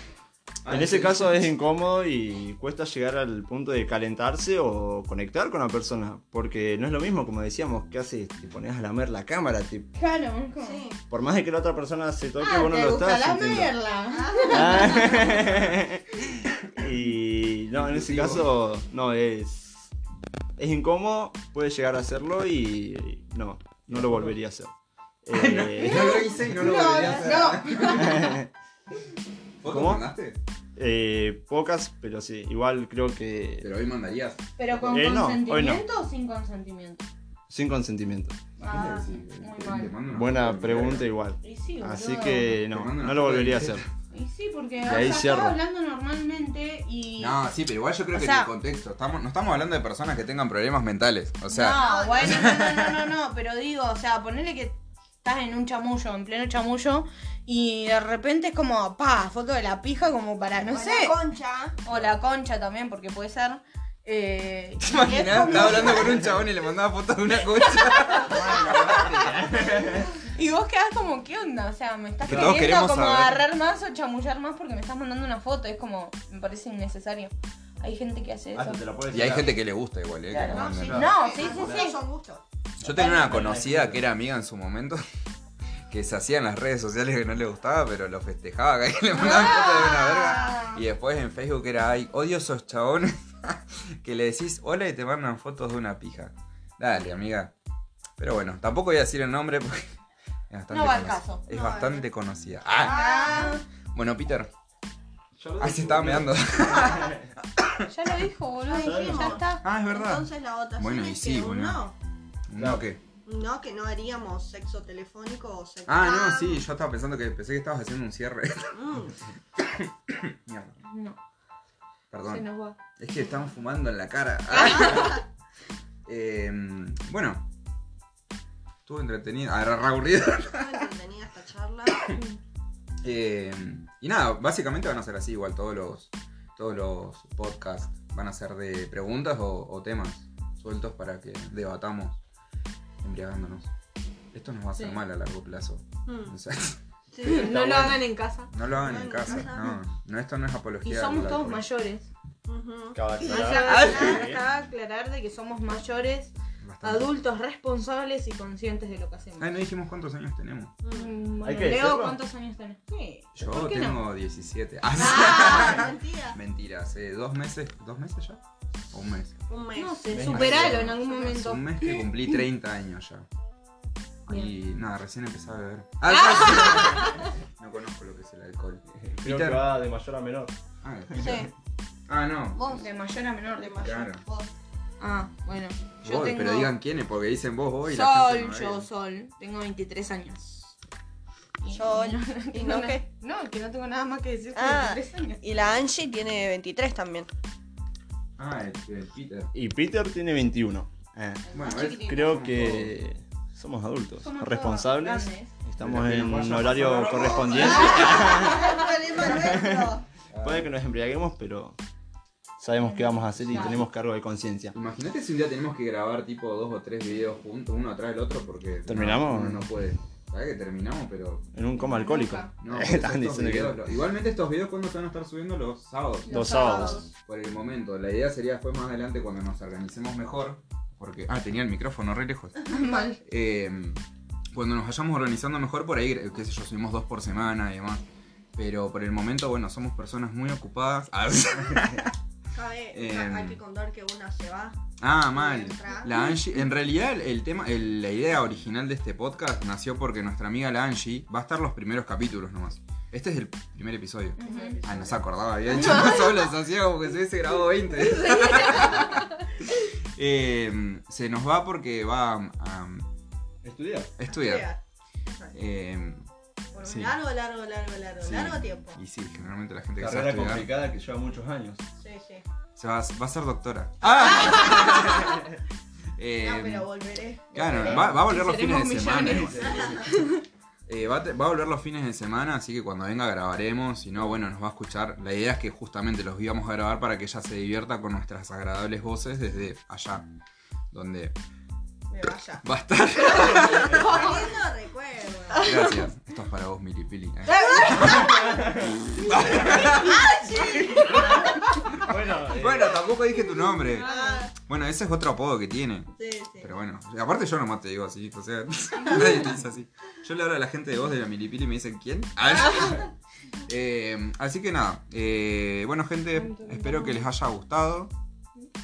Ah, Ah, en ese caso es incómodo y cuesta llegar al punto de calentarse o conectar con la persona. Porque no es lo mismo, como decíamos, que haces? Te pones a lamer la cámara. te- Claro, es como- Sí. por más de que la otra persona se toque, Ah, vos no te lo gusta la estás sintiendo. merla. Ah. y no, en ese caso, no, es. Es incómodo, puede llegar a hacerlo y. No, no lo volvería a hacer. Eh, No lo hice y no lo volvería a hacer. No, no. ¿Vos ¿Cómo? te mandaste? eh, pocas, pero sí, igual creo que. Pero hoy mandarías. Pero con Eh, no, hoy no. consentimiento o sin consentimiento. Sin consentimiento. Ah, Sí, muy te mal. mando una Mm. foto Buena de mi pregunta, verga. igual. Y sí, Así boludo. que Te no, mando una no foto lo de volvería a mi hacer. Y sí, porque ahí o sea, cierro. estaba hablando normalmente y. No, sí, pero igual yo creo O que sea- en el contexto. Estamos, no estamos hablando de personas que tengan problemas mentales. O sea, no, bueno, no, no, no, no, no, pero digo, o sea, ponele que estás en un chamullo, en pleno chamullo, y de repente es como, pa, foto de la pija, como para, no Con sé, la concha. o la concha también, porque puede ser. Eh, ¿te imaginas? Estaba hablando con un chabón y le mandaba fotos de una concha. y vos quedás como, ¿qué onda? O sea, me estás Que todos queriendo queremos como saber. agarrar más o chamullar más porque me estás mandando una foto, es como, me parece innecesario. Hay gente que hace eso. Hasta Ah, te la puedes Y hay sacar. gente que le gusta igual, eh. que Claro. le No, mandan. sí, No, sí, sí, Algunos sí. Son gustos. Yo tenía una conocida que era amiga en su momento. Que se hacía en las redes sociales que no le gustaba, pero lo festejaba que le mandaban fotos de una verga. Ah. Y después en Facebook era, ay, odio esos chabones que le decís hola y te mandan fotos de una pija. Dale, amiga. Pero bueno, tampoco voy a decir el nombre porque es bastante, No va al conoci- caso. Es No, bastante conocida. Ah. Ah, Bueno, Peter, Yo lo ah, dije, se estaba boludo. meando. Ya lo dijo, boludo, Ya lo ya dijimos. está. Ah, es verdad. Entonces la votación Bueno, y es sí, que un boludo. no. No, ¿qué? No, que no haríamos sexo telefónico o sexo. Ah, no, sí, yo estaba pensando que pensé que estabas haciendo un cierre. Mm, Mierda, No, perdón. se nos va. Es que están Ah. Ah, Ah, fumando en la cara. Em, bueno, Estuvo entretenida, ah, re aburrida. Estaba entretenida esta charla. Eh, y nada, básicamente van a ser así igual todos los, todos los podcasts. Van a ser de preguntas o, o temas sueltos para que debatamos embriagándonos. Esto nos va a hacer Sí. mal a largo plazo. Mm. O sea, Sí. No lo hagan en casa. no lo hagan No, en en casa. casa. No, no, esto no es apología. Y del somos todos alcohol. mayores. Ujú. Acaba de Ah, Acaba aclarar. acaba- acaba de aclarar de que somos mayores, Bastante. adultos responsables y conscientes de lo que hacemos. Ay, no dijimos cuántos años tenemos. Mm. Mm, ¿Hay Bueno, que Leo, decirlo? ¿cuántos años tenés? Sí. Yo ¿Por qué tengo no? 17. Ah, Ah, mentira. Mentira, hace dos meses. ¿Dos meses ya? ¿O un mes? Un mes. No sé, Ves, superalo Marcelo. en algún momento. Un mes que cumplí 30 años ya. Y nada, recién empecé a beber. Ah, No conozco lo que es el alcohol. Creo que Peter. va de mayor a menor. Ah, Sí, ah, no. vos de mayor a menor de mayor. Claro. Vos. Ah, bueno. Yo Vos, tengo pero digan quiénes, porque dicen vos, vos y la gente Sol, no yo ve. Sol. Tengo 23 años. Sol, Y ¿y no qué? No, que no tengo nada más que decir que Ah. 23 años. Y la Angie tiene 23 también. Ah, el, el Peter. Y Peter tiene 21. Eh, Bueno, Más ¿ves? chiquitín. creo somos que somos adultos, Somos todos responsables. grandes. Estamos Pero que en nos vaya a horario pasar correspondiente. Ah, nuestro. Ah. Puede que nos embriaguemos, pero sabemos qué vamos a hacer y Claro. tenemos cargo de conciencia. Imagínate si un día tenemos que grabar tipo dos o tres videos juntos, uno atrás del otro, porque. no, ¿Terminamos? uno no puede. Sabes que terminamos, pero. En un coma alcohólico. No, por eso Están estos diciendo videos que lo- Igualmente estos videos cuando se van a estar subiendo los sábados. los sábados. Por el momento, la idea sería después más adelante cuando nos organicemos mejor. Porque. Ah, tenía el micrófono re lejos. Mal. Eh, cuando nos vayamos organizando mejor, por ahí, qué sé yo, subimos dos por semana y demás. Pero por el momento, bueno, somos personas muy ocupadas. Ah, Cabe, Em. hay que contar que una se va. Ah, mal. La Angie, en realidad el- el tema, el- la idea original de este podcast nació porque nuestra amiga la Angie va a estar los primeros capítulos nomás. Este es el primer episodio. Ujú. Ah, no se acordaba, había hecho más solos, hacía como que se hubiese grabado 20. Eh, se nos va porque va a, a Estudiar. estudiar. Llega. Eh, Por un Sí. largo, largo, largo, largo, Sí. largo tiempo. y sí, generalmente la gente que se va a Carrera estudiar complicada que lleva muchos años. Sí, sí. se va, a- va a ser doctora. ¡Ah! Eh, No, pero volveré. Claro, va, va a volver los Seremos fines de semana. millones. Eh, va, a te- va a volver los fines de semana, así que cuando venga grabaremos. Si no, bueno, nos va a escuchar. La idea es que justamente los íbamos a grabar para que ella se divierta con nuestras agradables voces desde allá, donde Me vaya. va a estar. Eh, Lindo recuerdo. Gracias. Esto es para vos, Milipili. Eh. Bueno, eh, Bueno, tampoco dije tu nombre. Ah, Bueno, ese es otro apodo que tiene. sí, sí. Pero bueno, aparte yo nomás te digo así, o sea, nadie te dice así. Yo le hablo a la gente de voz de la Milipili y me dicen, ¿quién? Ah. Eh, así que nada, eh, bueno gente, espero que les haya gustado.